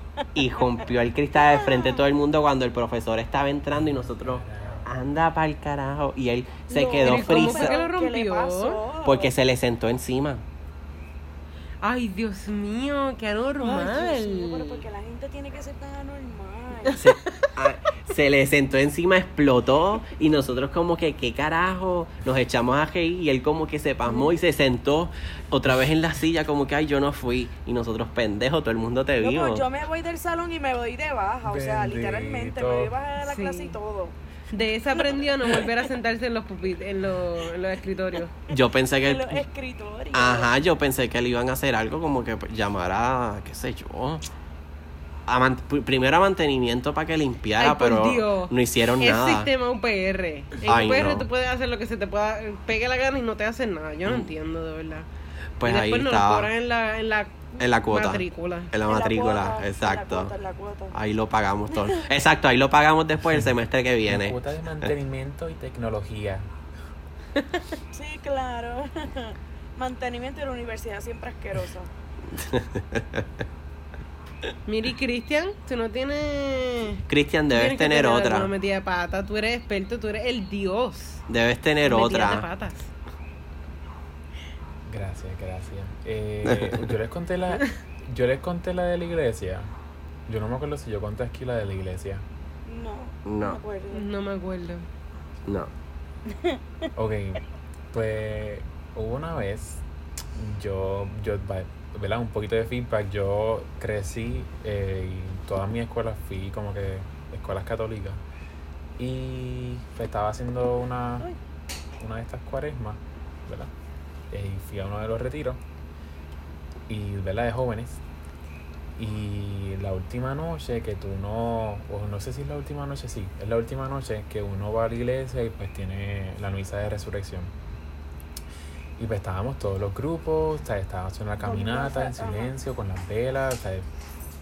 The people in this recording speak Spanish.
Y rompió el cristal de frente a todo el mundo cuando el profesor estaba entrando y nosotros anda para el carajo y él se No, quedó pero ¿y cómo fue frisa que porque se le sentó encima. Ay, Dios mío, qué anormal. Ay, Dios mío, pero porque la gente tiene que ser tan anormal. Se, se le sentó encima, explotó y nosotros como que, ¿qué carajo? Nos echamos a reír y él como que se pasmó y se sentó otra vez en la silla como que, ay, yo no fui. Y nosotros, pendejo, todo el mundo te No, vio. pues yo me voy del salón y me voy de baja, o sea, literalmente me voy a bajar de la Sí. clase y todo. De esa aprendió a no volver a sentarse en los pupit en, los- en los escritorios. Yo pensé que... En los escritorios. Ajá, yo pensé que le iban a hacer algo como que pues, llamar a, qué sé yo, a primero a mantenimiento para que limpiara, Ay, pero Dios. no hicieron Es nada. sistema UPR. En Ay, UPR no. tú puedes hacer lo que se te pueda, pegue la gana y no te hacen nada. Yo no Mm. entiendo, de verdad. Pues y ahí después nos lo estaba, cobran en la, en la, en la cuota, matrícula. en la En matrícula, cuota, en exacto. La cuota, en la cuota. Ahí lo pagamos todo. Exacto, ahí lo pagamos después el semestre que La viene. cuota de mantenimiento y tecnología. Sí, claro. Mantenimiento de la universidad siempre asquerosa. Miri Cristian, tú no tienes. Cristian, debes tener otra. alguna metida de pata. Tú eres experto, tú eres el dios. Debes tener metidas de otra. patas. Gracias, gracias. Eh, yo les conté la. Yo les conté la de la iglesia. Yo no me acuerdo si yo conté aquí la de la iglesia. No, No. me acuerdo. No me acuerdo. No. Ok, pues hubo una vez, yo, yo, ¿verdad? Un poquito de feedback, yo crecí eh, y todas mis escuelas fui como que escuelas católicas y pues, estaba haciendo una, una de estas cuaresmas, ¿verdad? Eh, Y fui a uno de los retiros y, ¿verdad? De jóvenes. Y la última noche que tú no, o no sé si es la última noche, sí, es la última noche que uno va a la iglesia y pues tiene la misa de resurrección. Y pues estábamos todos los grupos, sea, estábamos haciendo una caminata en silencio, con las velas,